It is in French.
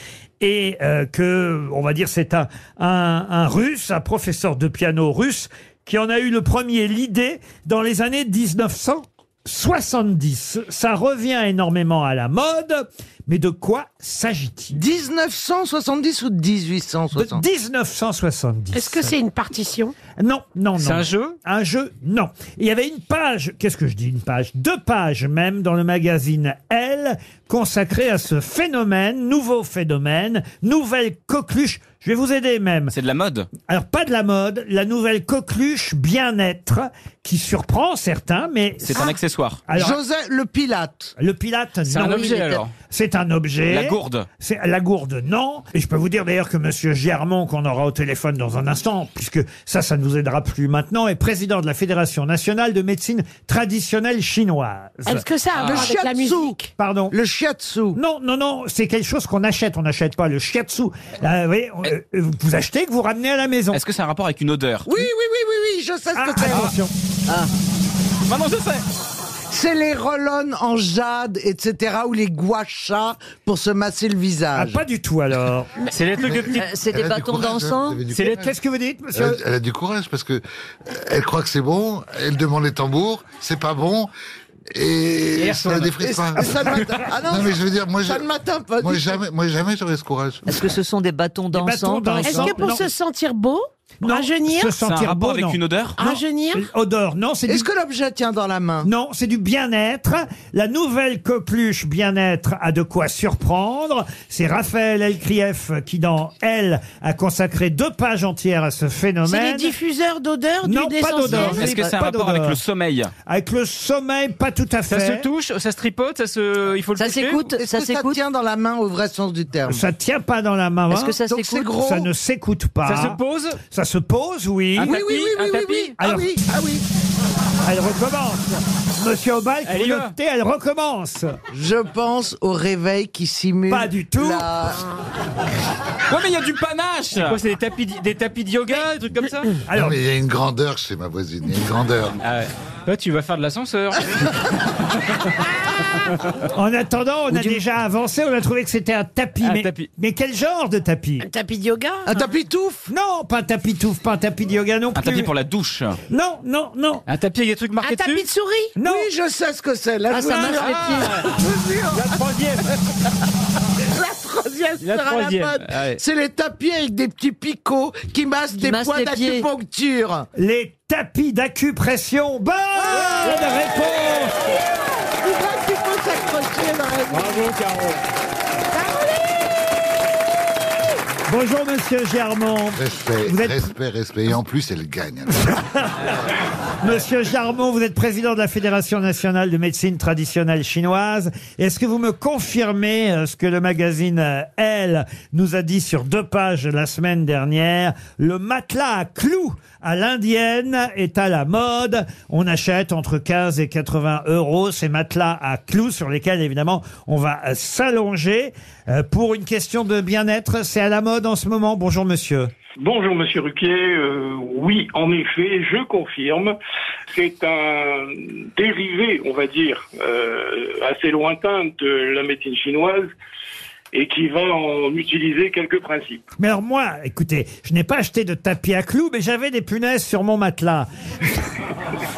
et euh, que, on va dire, c'est un, un, un russe, un professeur de piano russe, qui en a eu le premier l'idée dans les années 1970. Ça revient énormément à la mode, mais de quoi s'agit-il 1970 ou De 1860 1970. Est-ce que c'est une partition Non, non, non. C'est un jeu Un jeu Non. Il y avait une page, qu'est-ce que je dis une page Deux pages même dans le magazine Elle, consacrée à ce phénomène, nouveau phénomène, nouvelle coqueluche. Je vais vous aider même. C'est de la mode. Alors pas de la mode, la nouvelle coqueluche bien-être qui surprend certains, mais Ah. C'est un accessoire. alors Joseph le Pilate. le pilate, C'est non. un objet était- alors. C'est un objet. La gourde. C'est la gourde, non. Et je peux vous dire d'ailleurs que Monsieur Germont, qu'on aura au téléphone dans un instant, puisque ça, ça ne nous aidera plus maintenant, est président de la Fédération nationale de médecine traditionnelle chinoise. Est-ce que ça a à Ah. Le voir Ah. avec la shiatsu. musique Pardon. Le shiatsu. Non, non, non, c'est quelque chose qu'on achète. On n'achète pas le shiatsu. Là, vous, voyez, on- euh, vous achetez que vous ramenez à la maison. Est-ce que c'est un rapport avec une odeur Oui, oui, oui, oui, oui, je sais ce Ah, que c'est. attention. Maintenant je sais C'est les roll en jade, etc., ou les gua sha pour se masser le Ah, visage. pas du tout alors. C'est les trucs de Euh, C'est des Elle a du bâtons courage, d'encens hein, elle avait du C'est les- courage. Qu'est-ce que vous dites, Elle a, monsieur elle a du courage parce que euh, elle croit que c'est bon, elle demande les tambours, c'est pas bon, et, elle ça la retourne. défrise pas. Et ça ne m'atteint- ah non, Non mais je veux dire, moi, ça je- ne m'atteint pas. moi du tout. jamais, moi jamais j'aurais ce courage. Est-ce que ce sont des bâtons bâtons d'encens par d'encens. Est-ce exemple que pour Non. se sentir beau, Non, rajeunir, se C'est un sentir rapport beau, avec non. une odeur Ah, rajeunir Odeur, non, c'est du Est-ce que l'objet tient dans la main Non, c'est du bien-être. La nouvelle coqueluche bien-être a de quoi surprendre. C'est Raphaël Elkrief qui, dans Elle, a consacré deux pages entières à ce C'est les phénomène. diffuseurs d'odeurs du Non, pas d'odeur. essentiel Est-ce que bah, pas- c'est un pas rapport d'odeur. avec le sommeil Avec le sommeil, pas tout à fait. Ça se touche, ça se tripote, Oh, ça se. Il faut le Ça toucher s'écoute, Est-ce ça que ça s'écoute. tient dans la main au vrai sens du terme Ça tient pas dans la main. Est-ce que ça Oh. Donc c'est s'écoute gros. Ça ne s'écoute pas. Ça se pose Ah Ça se pose, oui. Un Oui, tapis, oui, oui, un oui, oui, tapis. oui. Ah Alors- oui, ah oui. Elle recommence. Monsieur Obal, Elle vous y va. notez, elle recommence. Je pense au réveil qui simule. Pas du tout. la- Ouais mais il y a du panache Quoi, c'est des tapis, di- des tapis de yoga, des trucs comme ça Non, Alors, mais il y a une grandeur chez ma voisine, il y a une grandeur. Ah ouais. Toi, tu vas faire de l'ascenseur. en attendant, on a déjà avancé. On a trouvé que c'était un tapis. Un mais, tapis. mais quel genre de tapis Un tapis de yoga Un tapis touffe. Non, pas un tapis touffe, pas un tapis de yoga non Un plus. tapis pour la douche. Non, non, non, Un tapis avec des trucs Un marqués tapis dessus de souris non. Oui, je sais ce que c'est. La Ah, ça joueuse. marche les pieds. La troisième La sera troisième, la mode. ah ouais. C'est les tapis avec des petits picots qui massent des massent points les pieds. d'acupuncture. Les tapis d'acupression. Bonne Ah réponse Tu vois qu'il faut s'accrocher dans la vie. Bonjour, monsieur Germont. Respect, Vous êtes- respect, respect. Et en plus, elle gagne. Monsieur Germont, vous êtes président de la Fédération nationale de médecine traditionnelle chinoise. Est-ce que vous me confirmez euh, ce que le magazine euh, Elle nous a dit sur deux pages la semaine dernière Le matelas à clous à l'indienne est à la mode. On achète entre 15 et 80 euros ces matelas à clous sur lesquels, évidemment, on va euh, s'allonger. Euh, Pour une question de bien-être, c'est à la mode en ce moment. Bonjour, monsieur. Bonjour Monsieur Ruquier, Euh, oui en effet, je confirme, c'est un dérivé, on va dire, euh, assez lointain de la médecine chinoise et qui va en utiliser quelques principes. Mais alors moi, écoutez, je n'ai pas acheté de tapis à clous, mais j'avais des punaises sur mon matelas.